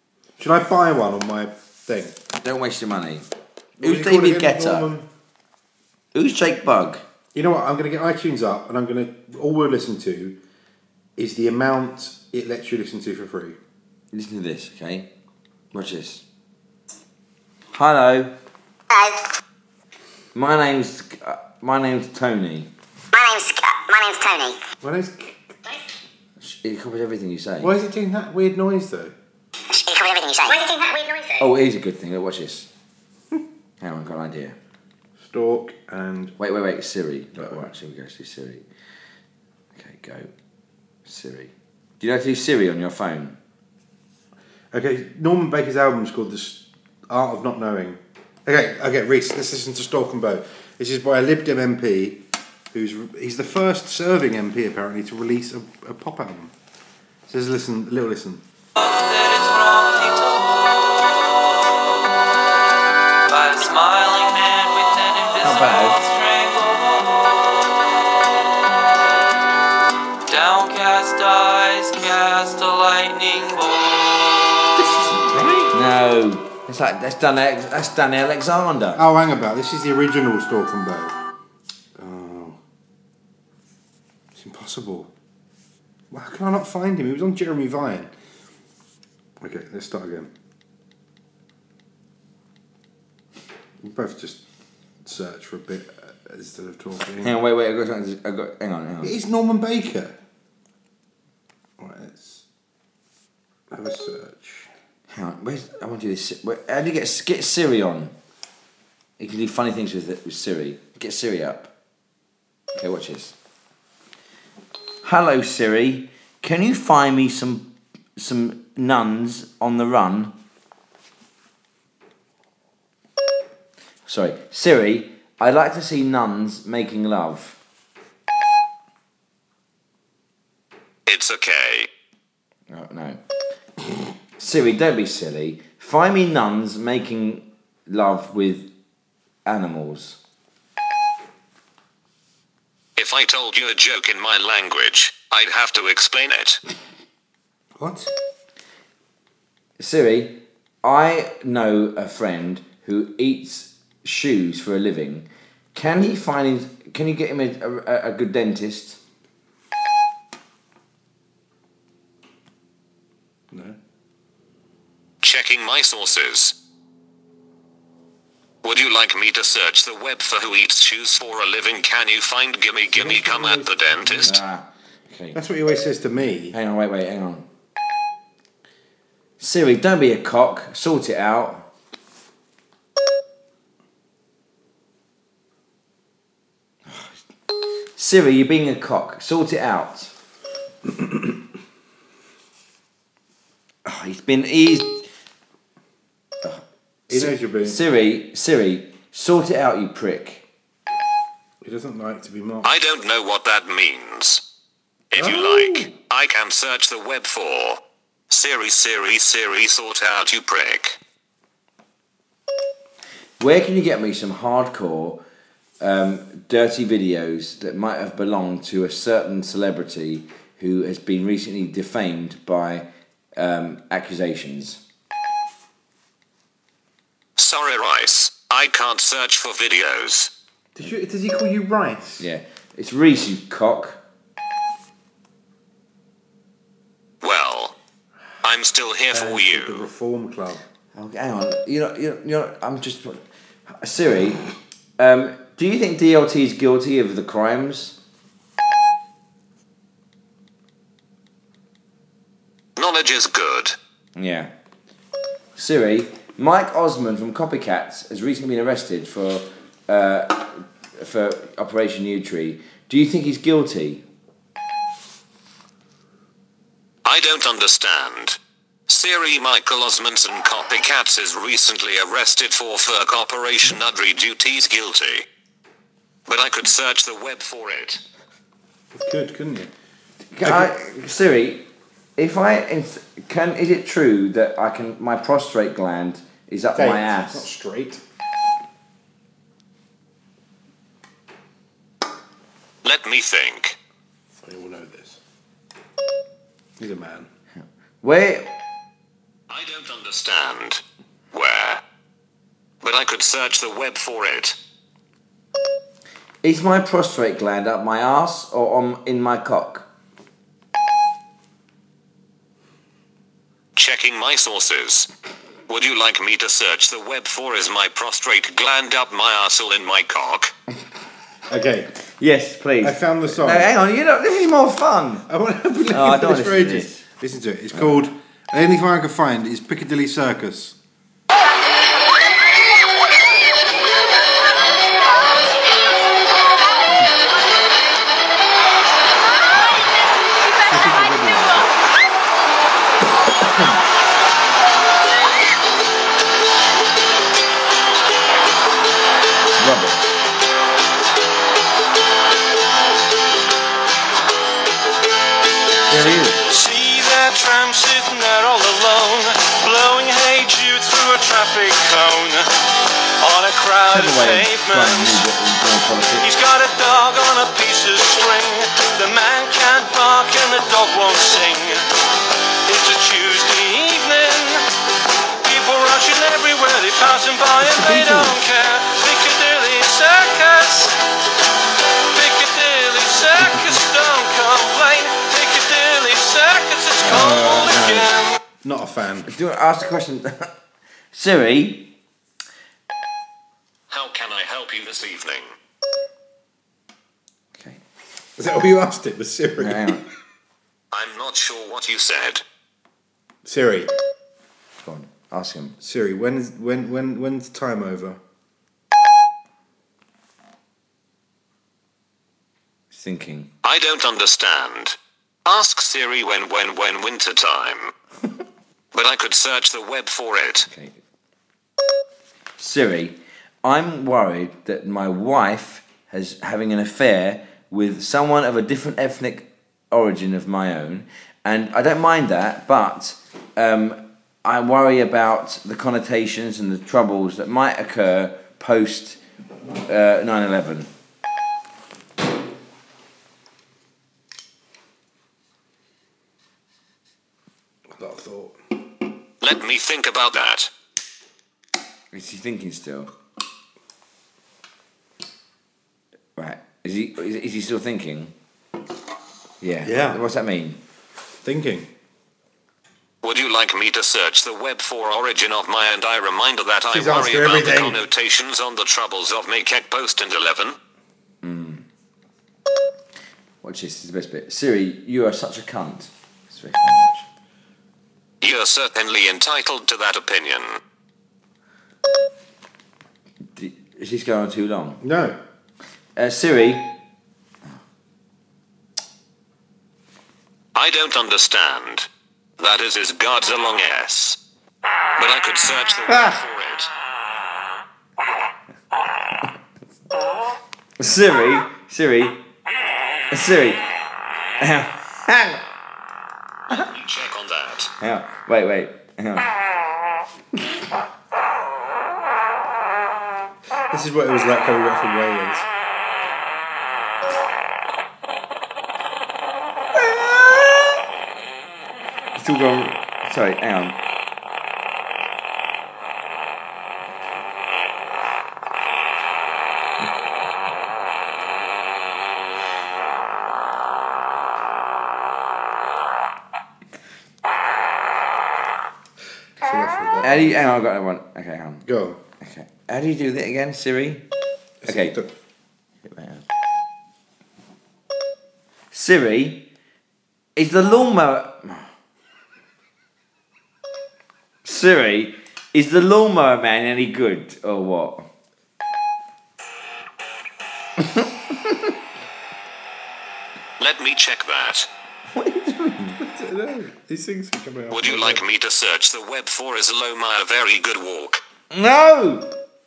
Should I buy one on my thing? Don't waste your money. What do Who's you call it David again? Guetta? Norman- Who's Jake Bug? You know what? I'm going to get iTunes up, and I'm going to all we'll listen to is the amount it lets you listen to for free. Listen to this, okay? Watch this. Hello, guys. my name's uh, my name's Tony. My name's uh, my name's Tony. Well, it's, Sh- It covers everything you say. why is it doing that weird noise though? It covers everything you say. Why are you doing that weird noise though? Oh, it is a good thing. Look, watch this. Hang on, I've got an idea. Stork and Wait, wait, wait, Siri. Right, watch, here we go to Siri. Okay, go. Siri. Do you know how to do Siri on your phone? okay, Norman Baker's album's called "The S- Art of Not Knowing." Okay, okay, Reese, let's listen to Stork and Bow. This is by a Lib Dem MP, who's he's the first serving MP apparently to release a, a pop album. So let's listen, a little listen. By a smiling man with an invisible strangle. Downcast eyes cast a lightning bolt. No, it's like that's Dan. Alex- That's Dan Alexander. Oh, hang about, this is the original Stork and Bow. Oh. It's impossible. Well, How can I not find him? He was on Jeremy Vine. Okay, let's start again. We both just search for a bit uh, instead of talking. Hang on, wait, wait. I got, something to- I got, hang on, hang on. It is Norman Baker. Right, let's have a search. Hang on. Where's, I want to do this. Where, how do you get get Siri on? You can do funny things with it, with Siri. Get Siri up. Okay, watch this. Hello Siri, can you find me some some nuns on the run? Sorry, Siri, I'd like to see nuns making love. It's okay. Oh, no. Siri, don't be silly. Find me nuns making love with animals. If I told you a joke in my language, I'd have to explain it. What? Siri, I know a friend who eats shoes for a living. Can he find him? Can you get him a, a, a good dentist? No. Checking my sources. Would you like me to search the web for who eats shoes for a living? Can you find Gimme Gimme Come at the Dentist? Ah, okay. That's what he always says to me. Hang on, wait, wait, hang on. Siri, don't be a cock. Sort it out. Siri, you're being a cock. Sort it out. oh, he's been. He's, He knows you're being. Siri, Siri, sort it out, you prick. He doesn't like to be mocked. I don't know what that means. If you like, I can search the web for Siri Siri Siri sort out you prick. Where can you get me some hardcore, um, dirty videos that might have belonged to a certain celebrity who has been recently defamed by um, accusations? Sorry Rice, I can't search for videos. Does, you, does he call you Rice? Yeah, it's Reese, you cock. Well, I'm still here for The you. Reform Club. Oh, hang on, you're not, you're, you're not, I'm just. Siri, um, do you think DLT is guilty of the crimes? Knowledge is good. Yeah. Siri, Mike Osman from Copycats has recently been arrested for uh, for Operation New Tree. Do you think he's guilty? I don't understand. Siri Michael Osmondson Copycats is recently arrested for FERC Operation Udry duties guilty. But I could search the web for it. Good, couldn't you? Can I, Siri, if I ins- can, is it true that I can my prostate gland is up my It's Not ass? straight. Let me think. They all know this. He's a man. Where? I don't understand. Where? But I could search the web for it. Is my prostate gland up my ass or on in my cock? Checking my sources. Would you like me to search the web for is my prostrate gland up my arsehole in my cock? Okay, Yes, please. I found the song. No, hang on, you know this is more fun. I want to believe Oh, I don't wanna this for listen to ages. this. Listen to it. It's called. The only thing I can find is Piccadilly Circus. clever way of trying to move it in in politics. He's got a dog on a piece of string. The man can't bark and the dog won't sing. It's a Tuesday evening. People rushing everywhere, they passing by and the they Beatles. don't care. Piccadilly Circus. Piccadilly Circus, don't complain. Piccadilly Circus, it's cold no. again. Not a fan. Do you want to ask a question? Siri, How can I help you this evening? okay, Is that all you asked it? Was Siri? hang on, I'm not sure what you said. Siri. go on, ask him. Siri. When is when when when's time over? He's thinking. I don't understand. Ask Siri when when when winter time. but I could search the web for it. Okay. Siri, I'm worried that my wife has having an affair with someone of a different ethnic origin of my own, and I don't mind that, but um, I worry about the connotations and the troubles that might occur post uh, 9/11. A lot of thought. Let me think about that. Is he thinking still? Right. Is he is, is he still thinking? Yeah. Yeah. What's that mean? Thinking. Would you like me to search the web for origin of my and I reminder that She's I asked worry for about the everything. connotations on the troubles of Mekek post and 11? Watch this, this is the best bit. Siri, you are such a cunt. That's very funny, watch. You're certainly entitled to that opinion. D- Is this going on too long? No. Uh, Siri, I don't understand. That is his guards a long S. But I could search the Ah. web for it. Siri, Siri, Uh, Siri. Hang on, hang on, Check on that. hang on. Wait, wait. Hang on. This is what it was like coming back from Wales. It's all gone. Sorry, hang on. It's enough of that. How do you, hang on, I've got that one. Okay, hang on. Go. on. Okay. How do you do that again, Siri? Okay. Don't- Siri, is the lawnmower. Siri, is the lawnmower man any good or what? Let me check that. I don't know. These things are coming up. Would you like me to search the web for is Loma a very good walk? No!